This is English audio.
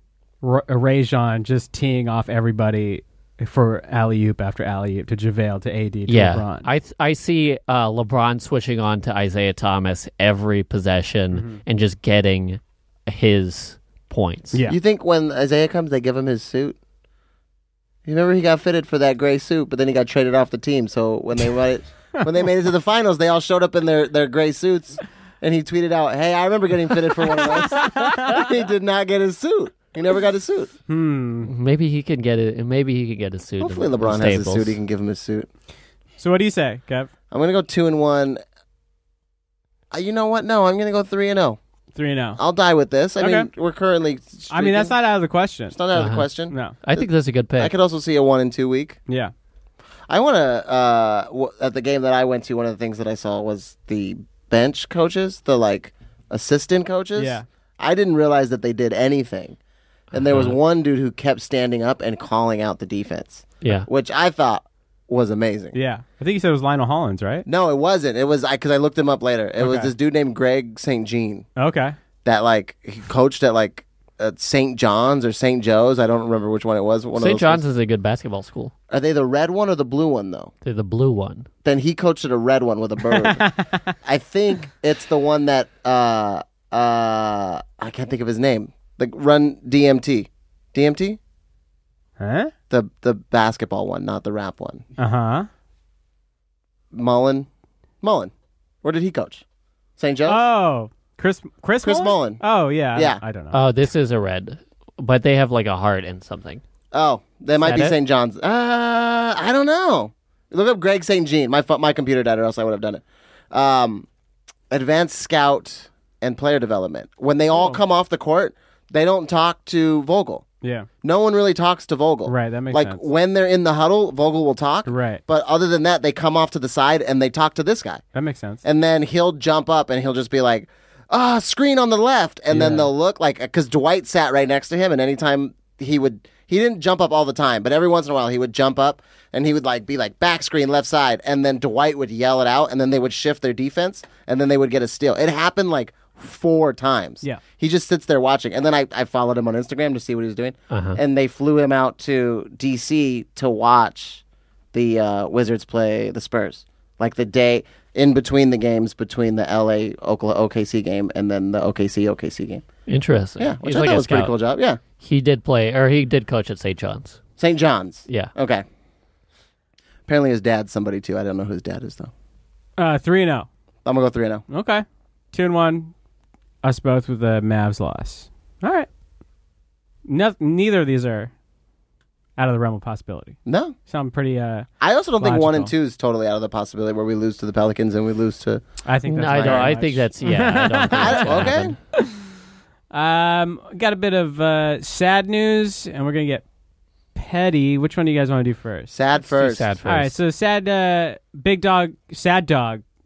R- Rajon just teeing off everybody for alley oop after alley oop to JaVale to AD to Yeah, LeBron. I th- I see uh, LeBron switching on to Isaiah Thomas every possession Mm-hmm. and just getting his points. yeah. You think when Isaiah comes, they give him his suit? You remember he got fitted for that gray suit, but then he got traded off the team. So when they made it, when they made it to the finals, they all showed up in their, their gray suits, and he tweeted out, "Hey, I remember getting fitted for one of those." he did not get his suit. He never got his suit. Hmm. Maybe he can get it. Maybe he can get a suit. Hopefully, in the LeBron has his Staples. suit. He can give him his suit. So what do you say, Kev? I'm gonna go two and one. Uh, you know what? No, I'm gonna go three and zero. Three and zero. I'll die with this. I mean, Okay. we're currently. I mean, that's streaking. not out of the question. It's not out of the Uh-huh. question. No. I think that's a good pick. I could also see a one and two week. Yeah. I want to uh, w- at the game that I went to. One of the things that I saw was the bench coaches, the like assistant coaches. Yeah. I didn't realize that they did anything, and there was Uh-huh. one dude who kept standing up and calling out the defense, yeah. which I thought was amazing. Yeah. I think you said it was Lionel Hollins, right? No, it wasn't. It was I because I looked him up later. It was Okay. this dude named Greg St. Jean Okay. that like he coached at like at St. John's or St. Joe's. I don't remember which one it was. but One of St. those John's ones. is a good basketball school. Are they the red one or the blue one though? They're the blue one. then he coached at a red one with a bird. I think it's the one that uh uh I can't think of his name. The run DMT. DMT? Huh? The the basketball one, not the rap one. Uh huh. Mullen. Mullen. Where did he coach? St. Joe? Oh, Chris. Chris. Chris Mullen? Mullen. Oh yeah. I- Yeah. I don't know. Oh, this is a red, but they have like a heart and something. oh, that that might be it? St. John's. Uh I don't know. Look up Greg St. Jean. My fu- my computer died or else I would have done it. Um advanced scout and player development. When they Oh. all come off the court, they don't talk to Vogel. yeah. No one really talks to Vogel. Right, that makes like sense. when they're in the huddle, Vogel will talk. Right. But other than that, they come off to the side and they talk to this guy, That makes sense. and then he'll jump up and he'll just be like, "Ah, screen on the left," and then Yeah. they'll look like because Dwight sat right next to him, and anytime he would. He didn't jump up all the time, but every once in a while he would jump up and he would like be like back screen left side, and then Dwight would yell it out, and then they would shift their defense, and then they would get a steal. It happened like four times. Yeah. He just sits there watching. And then I, I followed him on Instagram to see what he was doing. Uh-huh. And they flew him out to DC to watch the uh, Wizards play the Spurs. Like the day in between the games between the LA Oklahoma OKC game and then the OKC OKC game. Interesting. Yeah, which He's I like thought a was a pretty scout. cool job. Yeah. He did play, or he did coach at St. John's. St. John's. Yeah. Okay. Apparently his dad's somebody too. I don't know who his dad is though. Uh, three and zero. I'm gonna go three and oh. zero. Okay. Two and one. Us both with the Mavs loss. All right. No, neither of these are out of the realm of possibility. No, Sound pretty. Uh, I also don't think one and Logical. two is totally out of the possibility where we lose to the Pelicans and we lose to. I think. That's I very don't. I much- think that's yeah. I don't think I that's don't- gonna okay, happen. Um, got a bit of uh, sad news, and we're gonna get petty. Which one do you guys want to do first? sad It's too first. sad All right, first. so sad, uh, big dog, sad dog,